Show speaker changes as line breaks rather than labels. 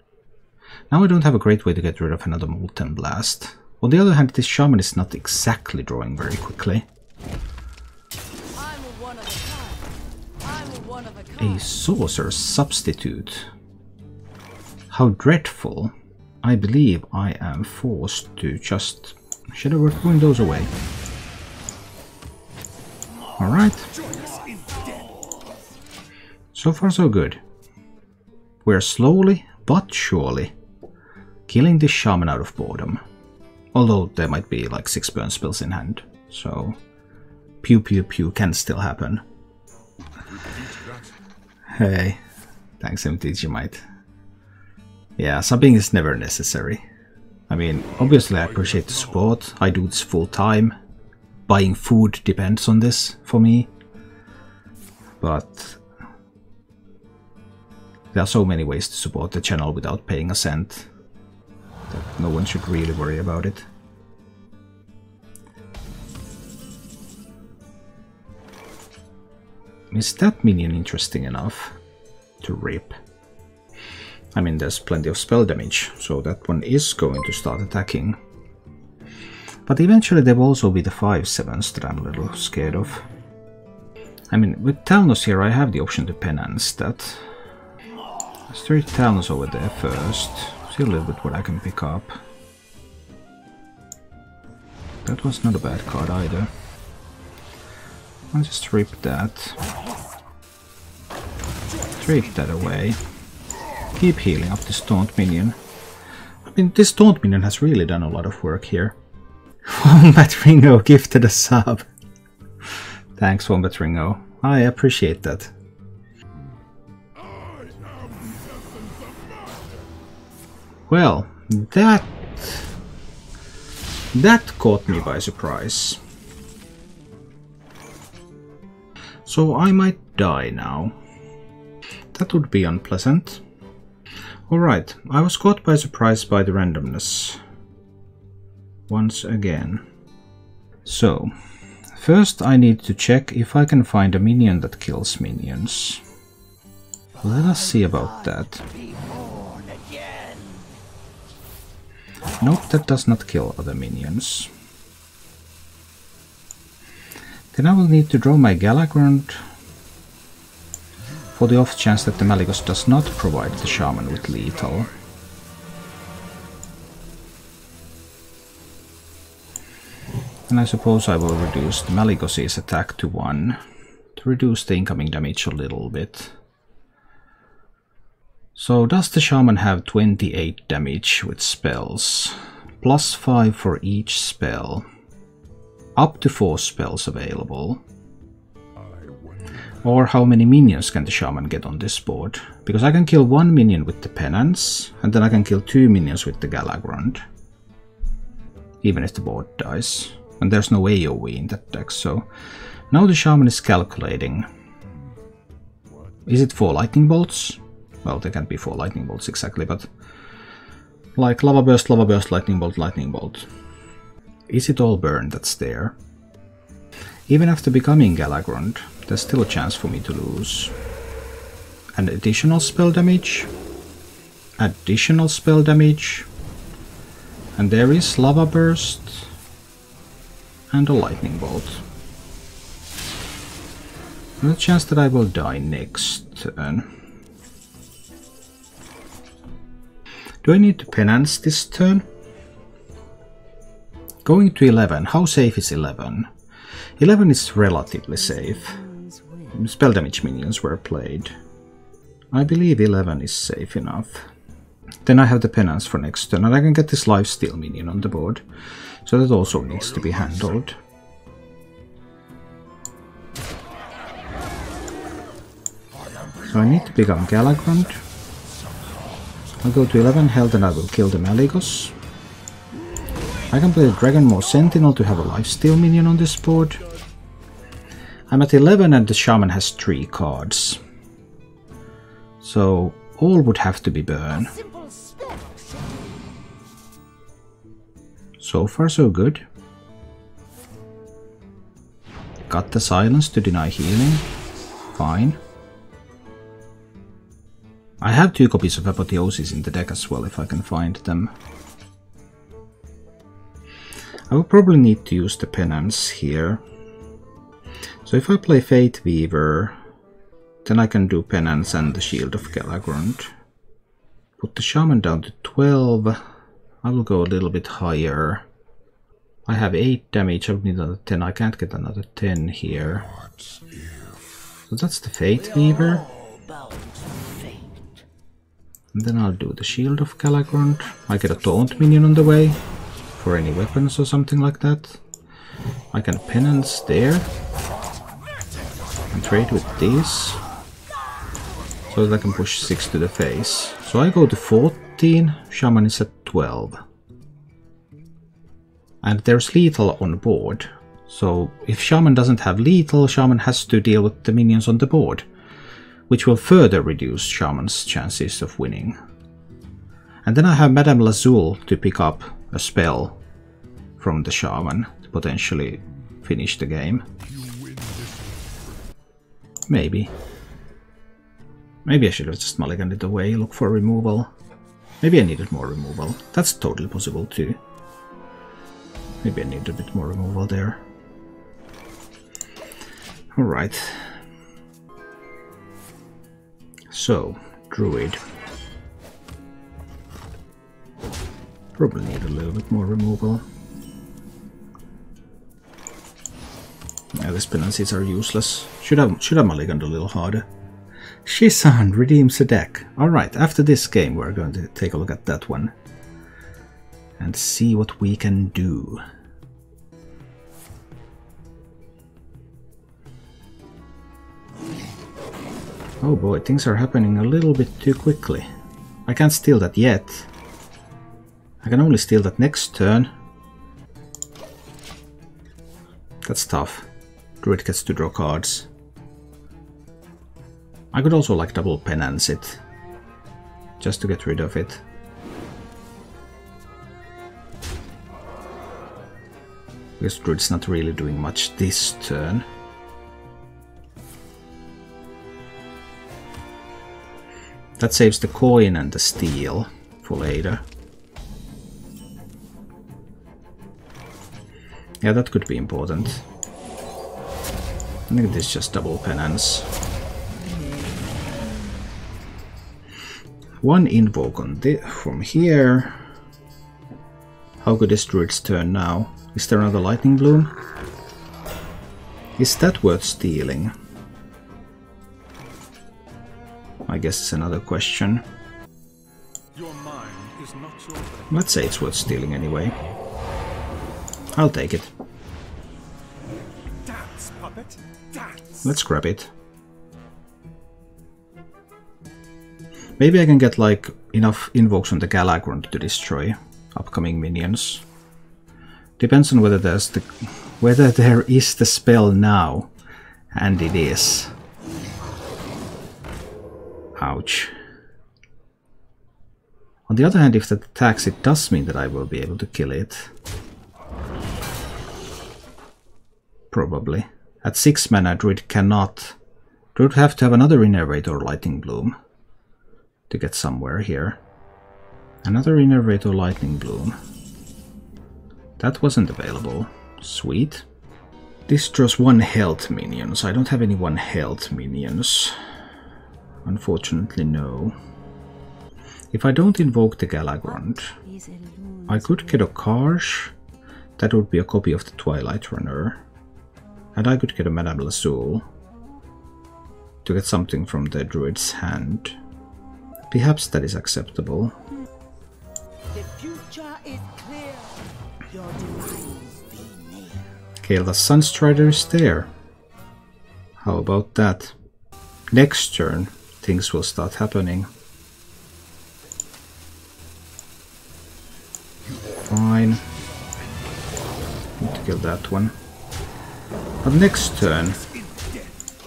Now I don't have a great way to get rid of another Molten Blast. On the other hand, this shaman is not exactly drawing very quickly.
A kind.
sorcerous substitute. How dreadful. I believe I am forced to just... Should I throwing those away? Alright. So far so good. We're slowly, but surely, killing this shaman out of boredom. Although there might be like six burn spells in hand, so pew pew pew can still happen. Hey, thanks MTG might. Yeah, subbing is never necessary. I mean, obviously I appreciate the support, I do this full time. Buying food depends on this for me. But there are so many ways to support the channel without paying a cent that no one should really worry about it. Is that minion interesting enough to rip? I mean, there's plenty of spell damage, so that one is going to start attacking. But eventually there will also be the 5-7s that I'm a little scared of. I mean, with Thalnos here I have the option to penance that. Let's three Thalnos over there first. See a little bit what I can pick up. That was not a bad card either. I'll just rip that. Take that away. Keep healing up this taunt minion. I mean, this taunt minion has really done a lot of work here. Wombat Ringo gifted a sub. Thanks, Wombat Ringo. I appreciate that. Well, that That caught me by surprise. So I might die now. That would be unpleasant. Alright, I was caught by surprise by the randomness. Once again. So, first I need to check if I can find a minion that kills minions. Let us see about that. Nope, that does not kill other minions. Then I will need to draw my Galakrond for the off chance that the Malygos does not provide the Shaman with lethal. And I suppose I will reduce the Malygos's attack to 1 to reduce the incoming damage a little bit. So does the shaman have 28 damage with spells? Plus 5 for each spell. Up to 4 spells available. Or how many minions can the shaman get on this board? Because I can kill one minion with the penance, and then I can kill two minions with the Galakrond. Even if the board dies. And there's no AoE in that deck, so... Now the shaman is calculating. Is it 4 lightning bolts? Well, there can't be 4 lightning bolts exactly, but... Like lava burst, lava burst, lightning bolt, lightning bolt. Is it all burn that's there? Even after becoming Galakrond, there's still a chance for me to lose. An additional spell damage, additional spell damage, and there is Lava Burst, and a Lightning Bolt. And a chance that I will die next turn. Do I need to penance this turn? Going to 11, how safe is 11? 11 is relatively safe. Spell damage minions were played. I believe 11 is safe enough. Then I have the penance for next turn, and I can get this lifesteal minion on the board. So that also needs to be handled. So I need to pick up Galakrond. I'll go to 11 health and I will kill the Malygos. I can play the Dragonmaw Sentinel to have a lifesteal minion on this board. I'm at 11 and the Shaman has 3 cards. So all would have to be burn. So far so good. Got the silence to deny healing. Fine. I have two copies of Apotheosis in the deck as well if I can find them. I will probably need to use the penance here. So if I play Fate Weaver, then I can do penance and the Shield of Galakrond. Put the shaman down to 12. I will go a little bit higher. I have 8 damage, I need another 10. I can't get another 10 here. So that's the Fate Weaver. And then I'll do the Shield of Galakrond. I get a Taunt minion on the way for any weapons or something like that. I can penance there and trade with these so that I can push 6 to the face. So I go to 14, Shaman is at 12. And there's lethal on board. So if Shaman doesn't have lethal, Shaman has to deal with the minions on the board, which will further reduce Shaman's chances of winning. And then I have Madame Lazul to pick up a spell from the Shaman to potentially finish the game. Maybe. Maybe I should have just mulliganed it away, look for removal. Maybe I needed more removal. That's totally possible too. Maybe I need a bit more removal there. Alright. So, Druid. Probably need a little bit more removal. Yeah, the penances are useless. Should have should have mulliganed a little harder. Shisan redeems a deck. Alright, after this game we're going to take a look at that one. And see what we can do. Oh boy, things are happening a little bit too quickly. I can't steal that yet. I can only steal that next turn. That's tough. Druid gets to draw cards. I could also like double penance it. Just to get rid of it. Because Druid's not really doing much this turn. That saves the coin and the steel for later. Yeah, that could be important. I think this is just double penance. One invoke on the from here. How good is Druid's turn now? Is there another lightning bloom? Is that worth stealing? I guess it's another question.
Your mind is not your
Let's say it's worth stealing anyway. I'll take it.
dance, puppet. Dance.
Let's grab it. Maybe I can get like enough invokes on the Galakrond to destroy upcoming minions. Depends on whether there's the whether there is the spell now. And it is. Ouch. On the other hand, if that attacks, it does mean that I will be able to kill it. Probably. At 6 mana, Druid cannot... Druid have to have another Innervate or Lightning Bloom to get somewhere here. Another Innervate or Lightning Bloom. That wasn't available. Sweet. This draws one health minions. I don't have any one health minions. Unfortunately, no. If I don't invoke the
Galakrond,
I could get a Karsh. That would be a copy of the Twilight Runner. And I could get a Madame Lazul to get something from the Druid's hand. Perhaps that is acceptable.
Okay, The future is clear. Your be near.
Kael'thas Sunstrider is there. How about that? Next turn, things will start happening. Fine. Need to kill that one. But next turn,